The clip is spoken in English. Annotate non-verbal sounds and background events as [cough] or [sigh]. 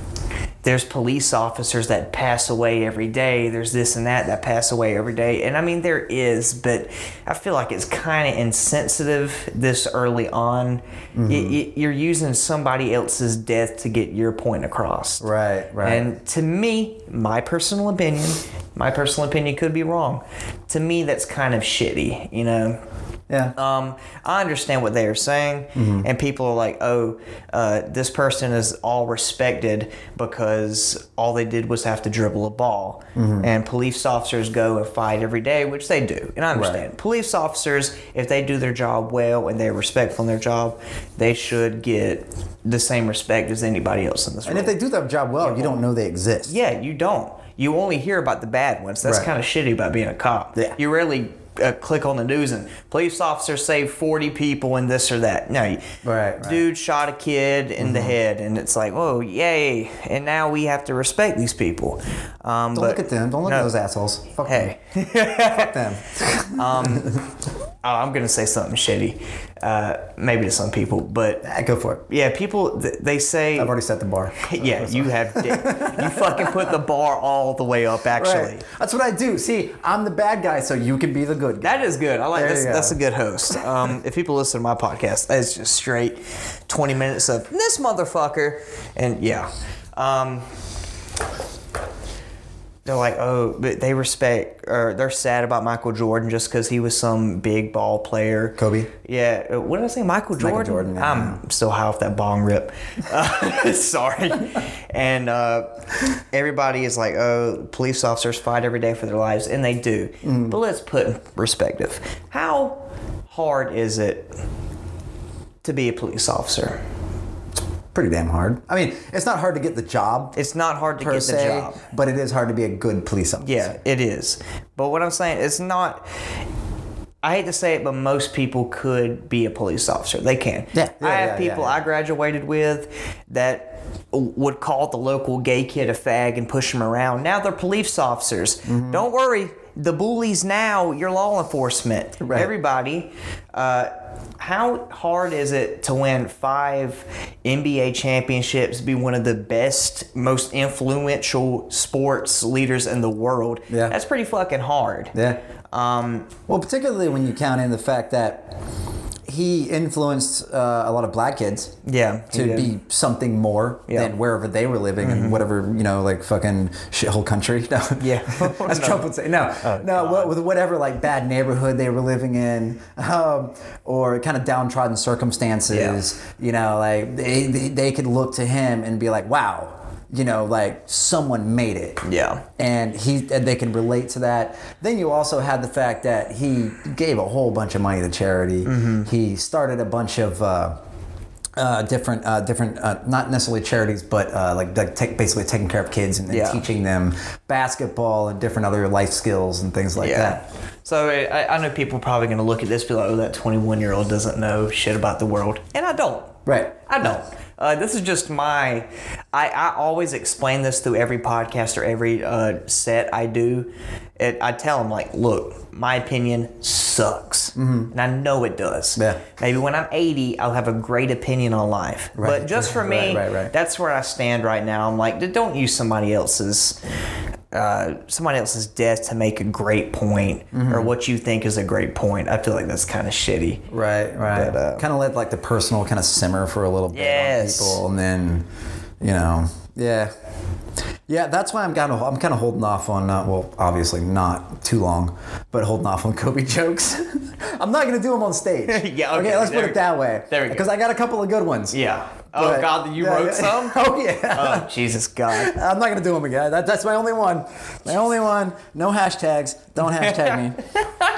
there's police officers that pass away every day. There's this and that that pass away every day. And I mean, there is, but I feel like it's kind of insensitive this early on. Mm-hmm. Y- y- you're using somebody else's death to get your point across. Right, right. And to me, my personal opinion, my personal opinion could be wrong. To me, that's kind of shitty, you know? Yeah. Um, I understand what they are saying, Mm-hmm. and people are like, "Oh, uh, this person is all respected because all they did was have to dribble a ball." Mm-hmm. And police officers go and fight every day, which they do, and I understand. Police officers, if they do their job well and they're respectful in their job, they should get the same respect as anybody else in this and if they do their job well, you don't know they exist. yeah, you don't. You only hear about the bad ones. That's Right. kind of shitty about being a cop. Yeah. You rarely uh, click on the news and police officer saved 40 people and this or that. No, you- Right, right. Mm-hmm. dude shot a kid in the head, and it's like, whoa, yay! And now we have to respect these people. Um, Don't look at them. Don't look at those assholes. Fuck Hey, [laughs] Um, them. [laughs] oh, I'm gonna say something shitty, uh, maybe to some people, but Ah, Go for it. yeah, people th- they say I've already set the bar. [laughs] yeah, [laughs] you have you fucking put the bar all the way up actually. Right. That's what I do. See, I'm the bad guy, so you can be the good guy. That is good. I like There that's, you go. that's a good host. Um, [laughs] if people listen to my podcast, it's just straight twenty minutes of this motherfucker, and yeah, um, they're like, oh, but they respect or they're sad about Michael Jordan just because he was some big ball player. Kobe. Yeah, uh, what did I say? Michael Jordan. Michael Jordan, yeah. I'm still high off that bong rip. Uh, [laughs] sorry. And uh, everybody is like, "Oh, police officers fight every day for their lives," and they do. Mm. But let's put in perspective: How hard is it to be a police officer? Pretty damn hard. I mean, it's not hard to get the job It's not hard to per get se, the job. but it is hard to be a good police officer. Yeah, it is. But what I'm saying, it's not. I hate to say it, but most people could be a police officer. They can. Yeah, yeah, I have yeah, people yeah, I yeah. graduated with that would call the local gay kid a fag and push him around. Now they're police officers. Mm-hmm. Don't worry, the bullies now, you're law enforcement. Right. Everybody. Uh, how hard is it to win five NBA championships, be one of the best, most influential sports leaders in the world? Yeah. That's pretty fucking hard. Yeah. Um, Well, particularly when you count in the fact that he influenced uh, a lot of black kids. yeah. he to did. be something more Yeah. Mm-hmm. than wherever they were living in whatever you know like fucking shithole country [laughs] no Yeah. Oh, as Trump would say [laughs] no no what, with whatever like bad neighborhood they were living in [laughs] um, or kind of downtrodden circumstances you know like they, they, they could look to him and be like wow you know like someone made it Yeah. and he and they can relate to that. Then you also had the fact that he gave a whole bunch of money to charity. Mm-hmm. He started a bunch of. Uh, uh, different, uh, different, uh, not necessarily charities, but uh, like, like take, basically taking care of kids and, and Yeah. teaching them basketball and different other life skills and things like Yeah. that. So I, I know people are probably going to look at this and be like, oh, that 21 year old doesn't know shit about the world. And I don't. Right. I don't. Uh, this is just my. I, I always explain this through every podcast or every uh, set I do. It, I tell them, like, look, my opinion sucks. And I know it does. Mm-hmm. Yeah. Maybe when I'm 80, I'll have a great opinion on life. Right. But just for me, Right, right, right. that's where I stand right now. I'm like, don't use somebody else's uh, somebody else's death to make a great point or what you think is a great point. I feel like that's kind of shitty. Mm-hmm. Right, right. But, uh, kind of let like the personal kind of simmer for a little bit Yes. on people, and then, you know, yeah, Yeah, that's why I'm kind of I'm kind of holding off on uh, well, obviously not too long, but holding off on Kobe [laughs] jokes. I'm not gonna do them on stage. [laughs] Yeah, okay, let's there put we it that go. way. There we go. Because I got a couple of good ones. Yeah. But- oh God, you yeah, wrote yeah. some. [laughs] oh yeah. Oh Jesus God. I'm not gonna do them again. That, that's my only one. My only one. No hashtags. Don't hashtag me.